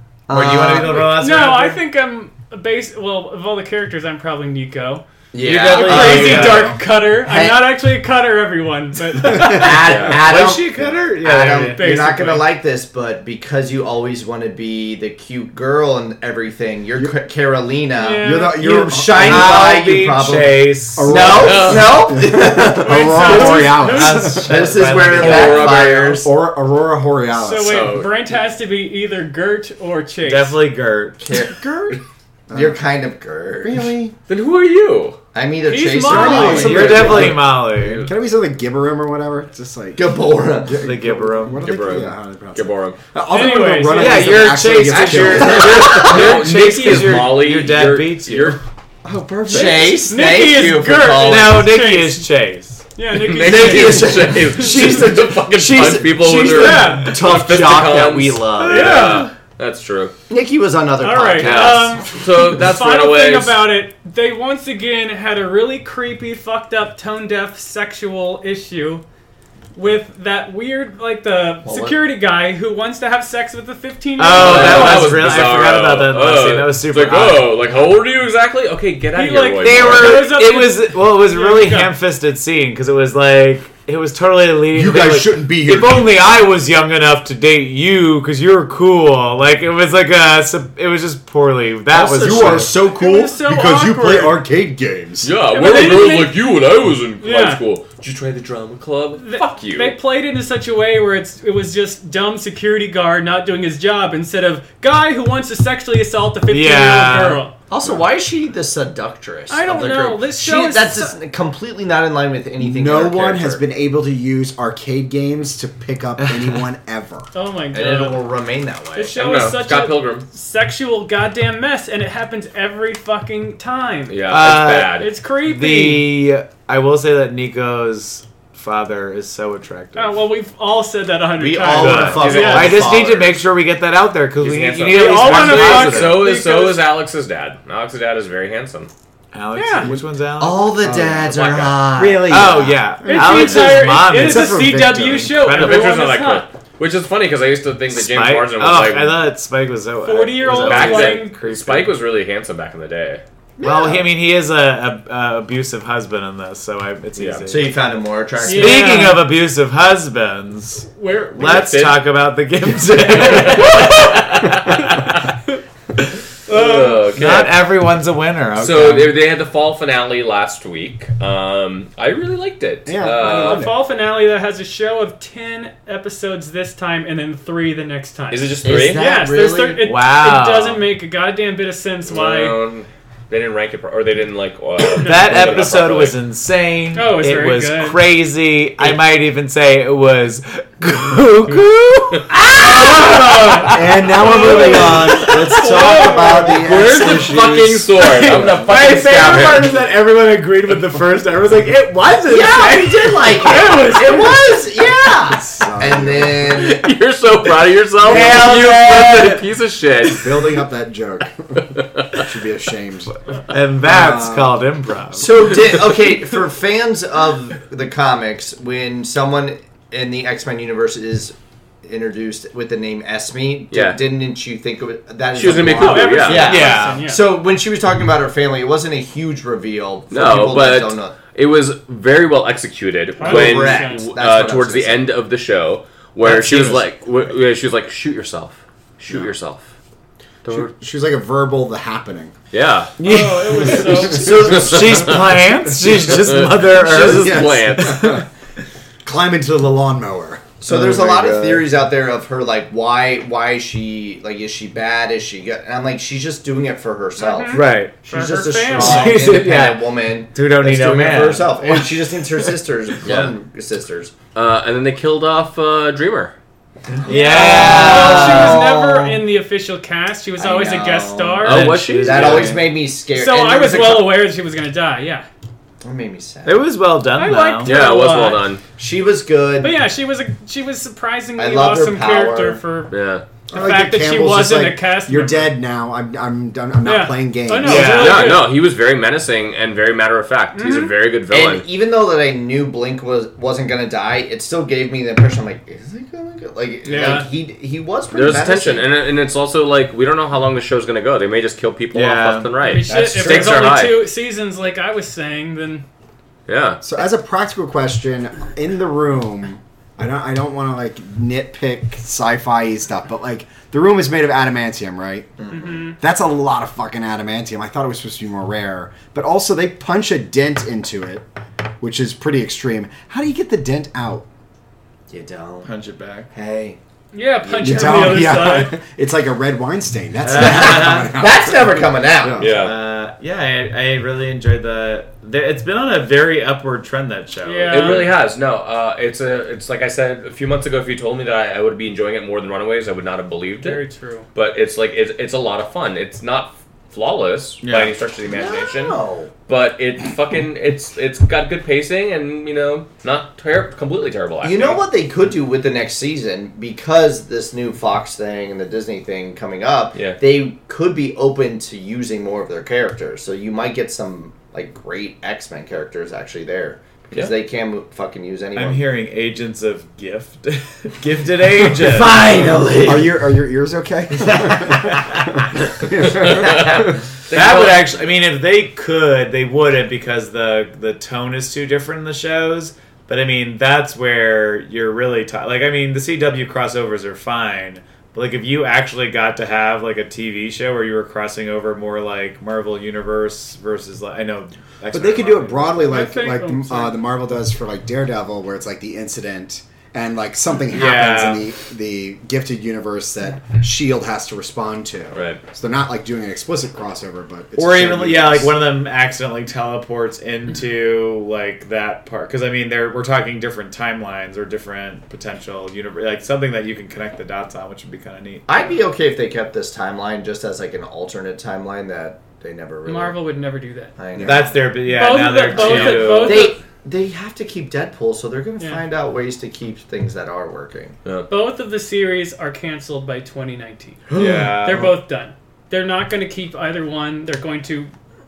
I, Or do you want to be the Uh, Velociraptor? no, I think I'm a base. Well, of all the characters, I'm probably Nico. got A the- Oh, crazy yeah. dark cutter. Hey. I'm not actually a cutter, everyone, but Ad- Adam, Was she a cutter? Yeah. Adam, yeah, yeah. you're not gonna Basically. like this, but because you always want to be the cute girl and everything, you're, Ca- Carolina. Yeah. You're the you're You shine I'll by. You be probably Chase. Aurora- no, no. Aurora so- Borealis. That's- this is that's where it my- Aurora backfires. Or Aurora Oh, Borealis. so wait, So- Brent has to be either Gert or Chase. Definitely Gert. Gert? You're kind of girl. Really? Then who are you? I'm either He's Chase Molly. or Molly. Molly. You're definitely Molly. Can it be something Gibberim or whatever? It's just like. Gabora. The Gibberum. What are they Gibberim. Yeah, how do they pronounce it? Gaborum. All they wanna Anyways, run up yeah, is them actually get Your, killed. No, Chase Nikki is your, Molly. Your dad you're- beats you. You're Oh, perfect. Chase. Nikki thank is you for Gert. calling. no, Chase. Nikki is Chase. Yeah, Nikki. Nikki is- she's the fucking she's- she's, people she's with her yeah. tough Fisticuffs. jock that we love. Yeah, that's true. Nikki was on other All podcasts. right. Um, So that's final Runaways. thing about it. They once again had a really creepy, fucked up, tone deaf sexual issue with that weird, like the What? security guy who wants to have sex with the fifteen. year Oh, old. that was really- I forgot about that last Oh, scene. That was super It's like, odd. oh, like how old are you exactly? Okay, get out He, of here. like, boy. They Yeah. were. It was up It to- was. Well, it was a Yeah, really you got- ham-fisted scene because it was like it was totally leading. You they were guys like, shouldn't be here. If only I was young enough to date you, because you're cool. Like it was like a. sub- It was just poorly. That Also, was. you are so cool was so because you play awkward. arcade games. Yeah, Yeah, we but were they girls didn't like you when I was in high Yeah. school. Did you try the drama club? They- Fuck you. They played it in such a way where it's it was just dumb security guard not doing his job instead of guy who wants to sexually assault a fifteen Yeah. year old girl. Also, why is she the seductress? I don't of the know. Group? This She- show is that's so- just completely not in line with anything. No her one has character. been able to use arcade games to pick up anyone ever. Oh my god. and it will remain that way. This I show don't is know. such Scott a Pilgrim. sexual goddamn mess, and it happens every fucking time. Yeah, Uh, it's bad. It's creepy. The I will say that Nico's father is so attractive. Oh, well, we've all said that a hundred We times. all wanna Good. fuck Is it- all I the just need to fathers. make sure we get that out there because He's we, handsome. you need at We least all one wanna fuck positive. so is so because- is Alex's dad. Alex's dad is very handsome. Alex, Yeah. which one's Alex? All the Oh, dads yeah. are Black guy. hot. Oh yeah, It's Alex's the entire, mom it is is except a for CW Victor. show. Incredible. Pictures Everyone are is like hot. cool. Which is funny because I used to think that James Spike? Marsden oh, was I like thought Spike was so 40-year-old was back actually then. like- creepy. Spike was really handsome back in the day. Well, he- I mean, he is a, a, a abusive husband in this, so I, it's Yeah. easy. So you found him more attractive. Yeah. Speaking of abusive husbands, Where? let's Gifted. talk about the Gibson. Uh, Okay. Not everyone's a winner. Okay. So they, they had the fall finale last week. Um, I really liked it. Yeah, I Uh, loved The fall finale that has a show of ten episodes this time, and then three the next time. is it just three? Is that- Yes, there's really? thir- it, Wow. It doesn't make a goddamn bit of sense why. Um, they didn't rank it, pro- or they didn't like. Uh, that put it up episode properly. was insane. Oh, it was it very was good. crazy. I might even say it was cuckoo. Ah! And now we're moving on. Let's talk about the Where's ex the issues. fucking sword? I'm gonna My fucking favorite stab part him. is that everyone agreed with the first. Everyone's like, it wasn't. Yeah, we did like it. was- It was, yeah. So, And then You're so proud of yourself. Nailed you it. fucking piece of shit. building up that joke. should be ashamed. And that's Uh, called improv. So did okay for fans of the comics when someone in the X Men universe is introduced with the name Esme, di- Yeah. didn't you think it was, that is She was gonna be lie? cuckoo, every Oh, yeah. single Yeah. person, Yeah. So when she was talking about her family, it wasn't a huge reveal. For No, people that don't know. but it was very well executed Correct. when That's what I uh, was towards the gonna say. end of the show, where That she was scene was like, wh- yeah, she was like, shoot yourself, shoot yourself. Don't- She, she was like a verbal the happening. yeah, Oh, it was so. She's plants. She's just Mother Earth. This is plants. Climb into the lawnmower. So Oh there's a my lot God. of theories out there of her like why why is she like is she bad is she good and I'm like she's just doing it for herself. Right. She's Mm-hmm. For just her a strong, family. She's- independent yeah. woman Who don't that's need no doing it man. for herself, and she just needs her sisters, clone sisters. uh, and then they killed off uh, Dreamer. Well, Yeah. she was never in the official cast. She was I always a know. guest star. Oh, And was she? she's That Yeah. always made me scared. so And I there was a well cou- aware that she was going to die. Yeah. That made me sad. It was well done I though. liked Yeah, it was well What? done. She was good. But yeah, she was a she was surprisingly I loved her awesome power. character for Yeah, The fact that she Campbell's just wasn't like, a cast You're member. dead now. I'm I'm done. I'm not Yeah. playing games. I know. Yeah. it's really Yeah, Mm-hmm. good. no, he was very menacing and very matter of fact. He's a very good villain. And even though that I knew Blink was wasn't gonna die, it still gave me the impression I'm like, is he gonna go? like, Yeah. like he he was pretty. There's menacing. tension, and, and it's also like we don't know how long the show's gonna go. They may just kill people Yeah. off left and I mean, right. shit, if Stakes there's are only high. two seasons, like I was saying, then Yeah, So as a practical question, in the room, I don't I don't want to like nitpick sci-fi stuff, but like the room is made of adamantium, right? Mm-hmm. That's a lot of fucking adamantium. I thought it was supposed to be more rare, but also they punch a dent into it, which is pretty extreme. How do you get the dent out? You don't. Punch it back. Hey, yeah, punch You it from the don't. other side. Yeah, it's like a red wine stain. That's not coming out. that's never coming out. Yeah. Uh, yeah, I, I really enjoyed the, the. It's been on a very upward trend that show. Yeah. It really has. No, uh, it's a. It's like I said a few months ago. If you told me that I, I would be enjoying it more than Runaways, I would not have believed Very it. true. But it's like it's, it's a lot of fun. It's not flawless Yeah. by any stretch of the imagination, No. but it fucking it's it's got good pacing and you know not ter- completely terrible. Acting. You know what they could do with the next season because this new Fox thing and the Disney thing coming up, Yeah. they could be open to using more of their characters. So you might get some like great X Men characters actually there because Yeah. they can mo- fucking use anyone. I'm hearing agents of gift, gifted agents. Finally, Are your are your ears okay? That would actually. I mean, if they could, they wouldn't because the the tone is too different in the shows. But I mean, that's where you're really ti like. I mean, the CW crossovers are fine, but like if you actually got to have like a TV show where you were crossing over more like Marvel Universe versus like I know, But they could do it broadly, like think- like oh, uh, sorry. the Marvel does for like Daredevil, where it's like the incident and like something Yeah. happens in the the gifted universe that Shield E has to respond to. Right. So they're not like doing an explicit crossover, but it's Or a even shared yeah, like universe. one of them accidentally teleports into like that part because I mean, they're we're talking different timelines or different potential universe, like something that you can connect the dots on, which would be kind of neat. I'd be okay if they kept this timeline just as like an alternate timeline that they never really. Marvel would never do that. I know. That's their, but yeah, Both now of they're the- both of- two. both of- they they have to keep Deadpool, so they're gonna Yeah. find out ways to keep things that are working. Both of the series are canceled by 2019. yeah, They're both done. They're not going to keep either one. They're going to